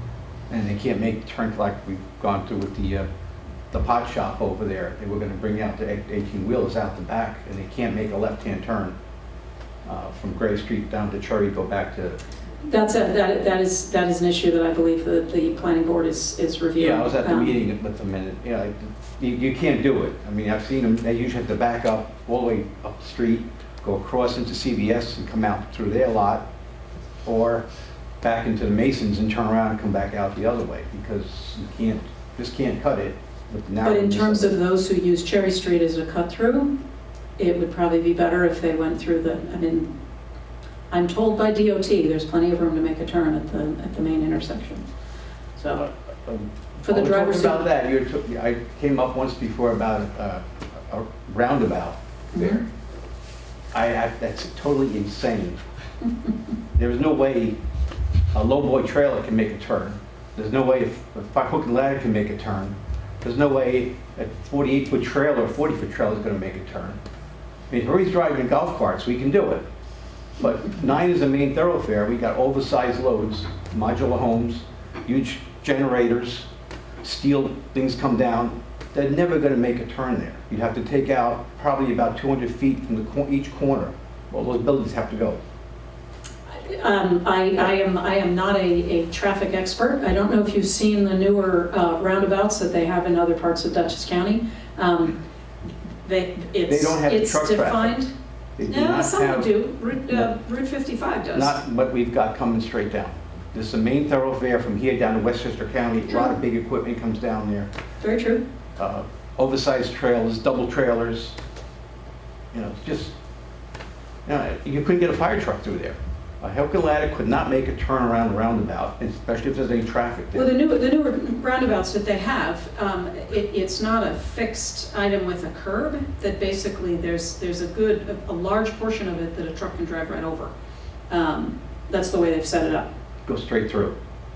And they can't make turns like we've gone through with the, uh, the pot shop over there. They were gonna bring out the eighteen-wheelers out the back, and they can't make a left-hand turn uh, from Gray Street down to Cherry, go back to, That's, a- that that is, that is an issue that I believe that the planning board is, is reviewing. yeah, I was at the Um, meeting with them, and, yeah, like, you, you can't do it. I mean, I've seen them, they usually have to back up all the way up the street, go across into CVS and come out through their lot, or back into the Masons and turn around and come back out the other way, because you can't, just can't cut it with the But in narrowness terms of those who use Cherry Street as a cut-through, it would probably be better if they went through the, I mean, I'm told by DOT, there's plenty of room to make a turn at the, at the main intersection. So, Um, for the Oh, driver's Talking about that, seat. you took, I came up once before about uh, a roundabout Mm-hmm. there. I, I- that's totally insane. There is no way a lowboy trailer can make a turn. There's no way a five-hook ladder can make a turn. There's no way a 48-foot trailer or 40-foot trailer is going to make a turn. I mean, Hurry's driving golf carts, we can do it. But nine is the main thoroughfare, we got oversized loads, modular homes, huge generators, steel things come down, they're never gonna make a turn there. You'd have to take out probably about 200 feet from the, cor- each corner, all those buildings have to go. Um, I, I am, I am not a, a traffic expert. I don't know if you've seen the newer uh, roundabouts that they have in other parts of Dutchess County. Um, They, it's, don't have it's truck traffic. defined. They do No, not some have- do. Route, uh, Route 55 does. Not what we've got coming straight down. This is the main thoroughfare from here down to Westchester County, a lot of big equipment comes down there. Very true. uh, oversized trailers, double trailers, you know, just, you know, you couldn't get a fire truck through there. A Hilton ladder could not make a turnaround roundabout, especially if there's any traffic Well, the there. newer, the newer roundabouts that they have, um, it, it's not a fixed item with a curb, that basically there's, there's a good, a- a large portion of it that a truck can drive right over. Um, That's the way they've set it up. Go straight through.